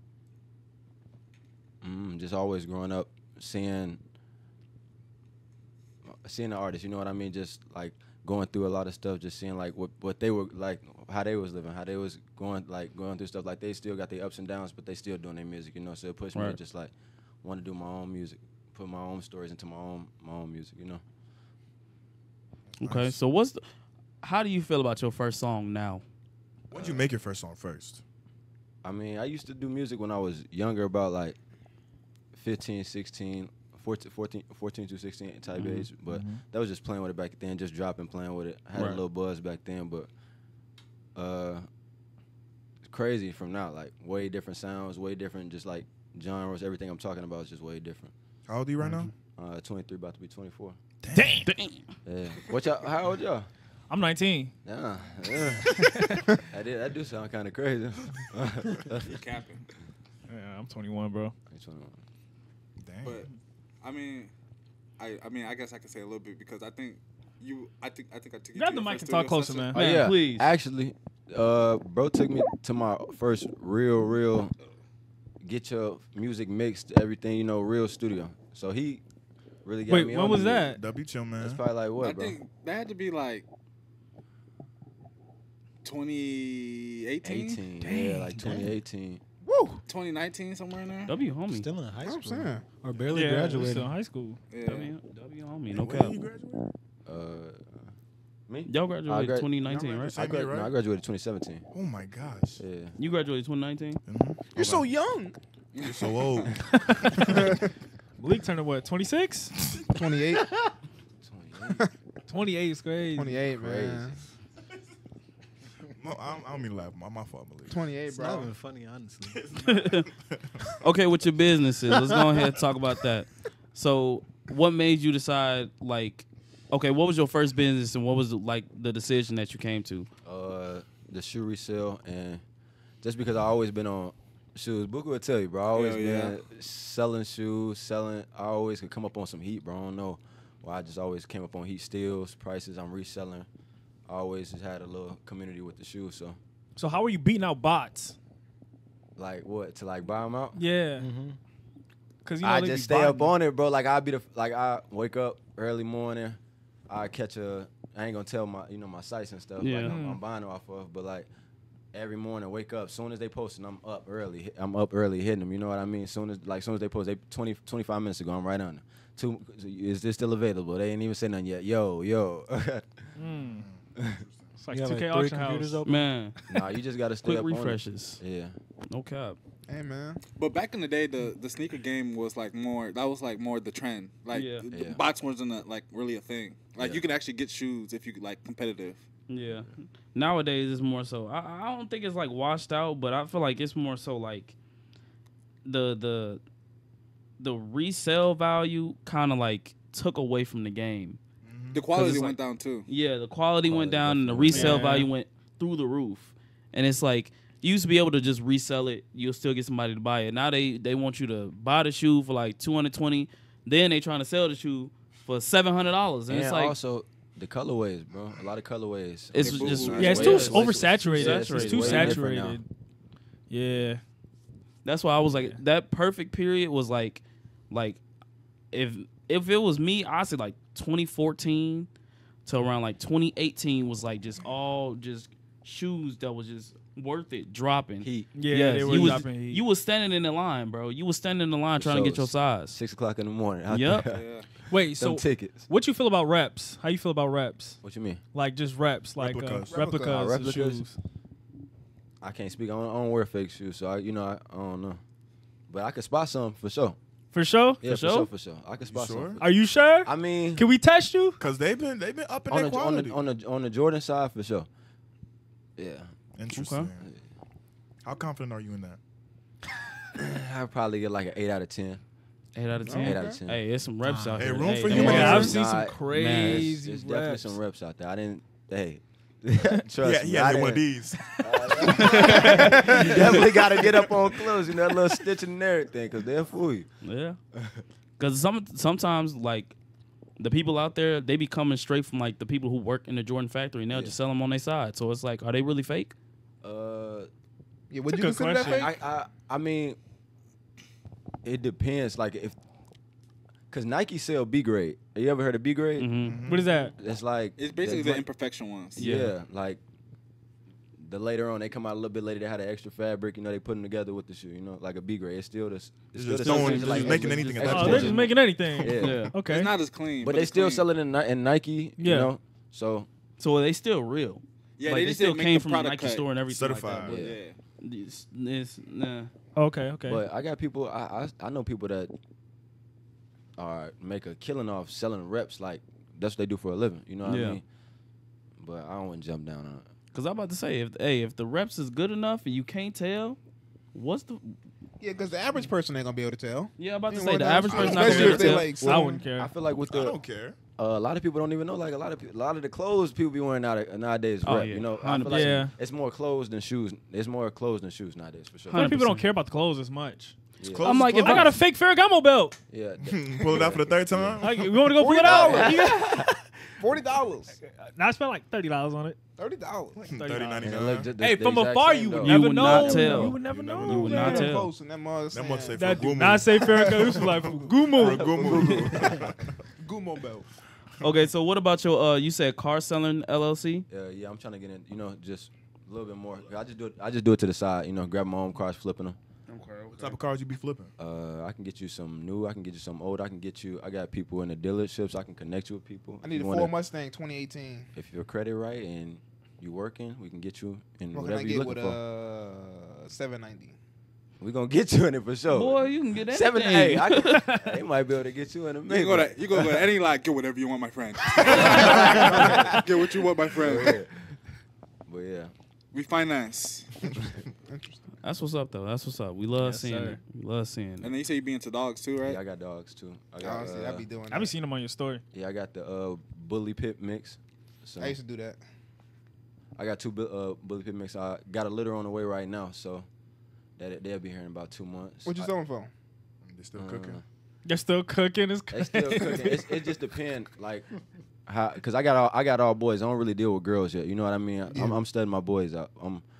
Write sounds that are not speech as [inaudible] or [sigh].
mm, just always growing up seeing seeing the artists. You know what I mean? Just like going through a lot of stuff, just seeing like what what they were like, how they was living, how they was going like going through stuff. Like they still got their ups and downs, but they still doing their music. You know, so it pushed me just like want to do my own music, put my own stories into my own my own music. You know. Okay, Nice. so what's the, how do you feel about your first song now? When'd you make your first song first? I mean, I used to do music when I was younger, about like 15, 16, 14, 14, 14 to 16 type Mhm. age. But that was just playing with it back then, just dropping, playing with it. I had Right. a little buzz back then, but uh, it's crazy from now. Like, way different sounds, way different, just like genres. Everything I'm talking about is just way different. How old are you right now? Uh, 23, about to be 24. Damn. Yeah. What y'all, how old y'all? I'm 19. Yeah. [laughs] yeah. that, did, that do sound kind of crazy. You capping. Yeah, I'm 21, bro. I'm 21. Dang. But I mean, I I mean I guess I can say a little bit because I think you I think I think I took you Grab to the your mic and talk closer, session. man. Oh Man, yeah, please. Actually, uh, bro took me to my first real, real get your music mixed, everything you know, real studio. So he really got Wait, me. when on was that? W chill, man. That's probably like what, I bro? think that had to be like 2018, 18, yeah, Dang, like dang. 2018. Woo! 2019, somewhere in there. W homie. Still in high I'm school. saying. Or barely yeah, graduated. Still in high school. Yeah. W, w homie. No When cap. you graduated? Uh, me? Y'all graduated I grad- 2019, Y'all right? Same I, grad- right? no, I graduated 2017. Oh my gosh. Yeah. You graduated 2019. Mhm. You're so young. You're so [laughs] old. [laughs] Malik turning what? 26? [laughs] 28. 28. 28 is crazy. 28, Crazy. man. No, I, don't, I don't mean to laugh. My, my fault, Malik. 28, It's not even funny, honestly. okay, with your businesses, let's go ahead and talk about that. So, what made you decide? Like, okay, what was your first business, and what was like the decision that you came to? uh, the shoe resale, and just because I always been on shoes, Booker would tell you, bro. I always Hell yeah. been selling shoes, selling. I always could come up on some heat, bro. I don't know why. I just always came up on heat steals, prices. I'm reselling. I always just had a little community with the shoes, so So how are you beating out bots? like what to like buy them out. Yeah. mm-hmm. Cause you know I just stay up botting. on it, bro. Like I be the like I wake up early morning. I catch a. I ain't gonna tell my you know my sites and stuff. Yeah. Like I'm. I'm buying off of, but like every morning wake up. Soon as they posting, I'm up early. I'm up early hitting them. You know what I mean? Soon as like soon as they post, they 20 25 minutes ago. I'm right on. it. Two, is this still available? They ain't even say nothing yet. Yo, yo. [laughs] Mm. It's like You 2K like auction house. open. Man, nah, you just gotta stay quick up on it. refreshes. Yeah. No cap. Hey, man. But back in the day, the the sneaker game was like more. That was like more the trend. Like Yeah. the Yeah. bots wasn't a, like really a thing. Like Yeah. you could actually get shoes if you like competitive. Yeah. Nowadays, it's more so. I, I don't think it's like washed out, but I feel like it's more so like the the the resale value kind of like took away from the game. The mm-hmm. quality it's went down too. Yeah, the quality, went down and the resale went down. value went through the roof. And it's like you used to be able to just resell it, you'll still get somebody to buy it. Now they they want you to buy the shoe for like 220, then they trying to sell the shoe for $700 and, And it's like also the colorways, bro. A lot of colorways. it's They just boo-boo. Yeah, it's too it's oversaturated. too It's too saturated. Way different now. saturated. Yeah. That's why I was like that perfect period was like like if if it was me, I said like 2014 to around like 2018 was like just all just shoes that was just worth it dropping. Heat. Yeah, Yes, they were you was, dropping heat. you was standing in the line, bro. You was standing in the line For trying to get your size. Six o'clock in the morning. Yep. [laughs] Yeah. Wait, so tickets. what you feel about reps? How you feel about reps? What you mean? Like just reps, like Replicas. Uh, replicas, Uh, of replicas? shoes. I can't speak. I don't, I don't wear fake shoes, so I, you know, I, I don't know. But I could spot some for sure. For sure. Yeah, For for, sure? sure, for sure. I could spot sure? some. Are you sure? I mean, Can we test you? Cause they've been they've been up in on their the, on quality. the on the on the Jordan side for sure. Yeah, Interesting. How confident are you in that? [sighs] I'd probably get like an eight out of ten. Eight out of ten. Eight out of ten. Hey, there's some reps out Hey, here. room for don't you, man. Yeah, I've seen some man, crazy There's definitely some reps out there. I didn't. Hey, [laughs] trust [laughs] Yeah, me. yeah, I like one of these. [laughs] you definitely got to get up on clothes and that little stitching and everything, cause they'll fool you. Yeah. Because some sometimes like the people out there they be coming straight from like the people who work in the Jordan factory and they'll Yeah. just sell them on their side. So it's like, are they really fake? Uh, Yeah, would That's you a good consider that question. fake? I, I I mean, it depends. Like if, cause Nike sell B grade. You ever heard of B grade? Mm-hmm. What is that? It's like It's basically the like- imperfection ones. Yeah. like the later on they come out a little bit later. They had an extra fabric. You know, they put them together with the shoe. You know, like a B grade. It's still the. It's It's still just the same throwing- just like making extra- anything at that Oh, point. they're just making anything. Yeah. Yeah. [laughs] Okay. It's not as clean, But but, they still clean. sell it in, in Nike. Yeah. You know, so So are they still real. Yeah, like, they they, still came the from the Nike cut. store and everything. Certified. Like that, Yeah. it's, it's, nah. Oh, okay. Okay. But I got people. I, I I know people that are make a killing off selling reps. Like that's what they do for a living. You know what Yeah. I mean? But I don't want to jump down on it. Cause I'm about to say, if hey, if the reps is good enough and you can't tell, what's the? Yeah, because the average person ain't gonna be able to tell. Yeah, I'm about to say the average person not gonna be if able to they tell. like I selling- wouldn't care. I feel like with the I don't care. Uh, a lot of people don't even know. Like a lot of people, a lot of the clothes people be wearing out nowadays. Oh, rep, yeah. You know, I feel like Yeah. it's more clothes than shoes. It's more clothes than shoes nowadays for sure. a lot of people don't care about the clothes as much. Yeah. clothes. I'm like, if I got a fake Ferragamo belt. Yeah, [laughs] Pull it out for the third time. Like, you want to go pull it out? $40. You [laughs] got- Forty dollars, Now I spent like thirty dollars on it. thirty dollars. [laughs] Thirty ninety And it nine. look ju- the- Hey, from afar you would though. You never know. tell. You would never know. You would not tell. Post and that mug That must say That do not say Ferragamo. This was like Gumu. Gumu. Gumo belt. [laughs] Okay, so what about your? uh You said car selling LLC. Uh, yeah, I'm trying to get in. You know, just a little bit more. I just do it. I just do it to the side. You know, grab my own cars, flipping them. Okay. What type of cars you be flipping? Uh, I can get you some new. I can get you some old. I can get you. I got people in the dealerships. I can connect you with people. I need a You Ford wanna- Mustang 2018. If your credit right and you working, we can get you in What can whatever I you're get looking with for. uh 790? We gonna get you in it for sure. Boy, you can get anything. Seven, hey, I can, [laughs] they might be able to get you in a You minute. can go to you go to any lot, get whatever you want, my friend. [laughs] get what you want, my friend. But yeah, We finance. That's what's up, though. That's what's up. We love Yes, seeing sir. it. We love seeing And it. then you say you be into dogs too, right? yeah, I got dogs too. I got, Honestly, I uh, be doing. I That. be seeing them on your story. yeah, I got the uh, bully pit mix. So I used to do that. I got two uh, bully pit mix. I got a litter on the way right now, so that they'll be here in about two months. What you I- selling for? They're still uh, cooking. They're still cooking. It's They still cooking. It's, it just depends, [laughs] like, how, cause I got all I got all boys. I don't really deal with girls yet. You know what I mean? I'm, I'm studying my boys out. I'm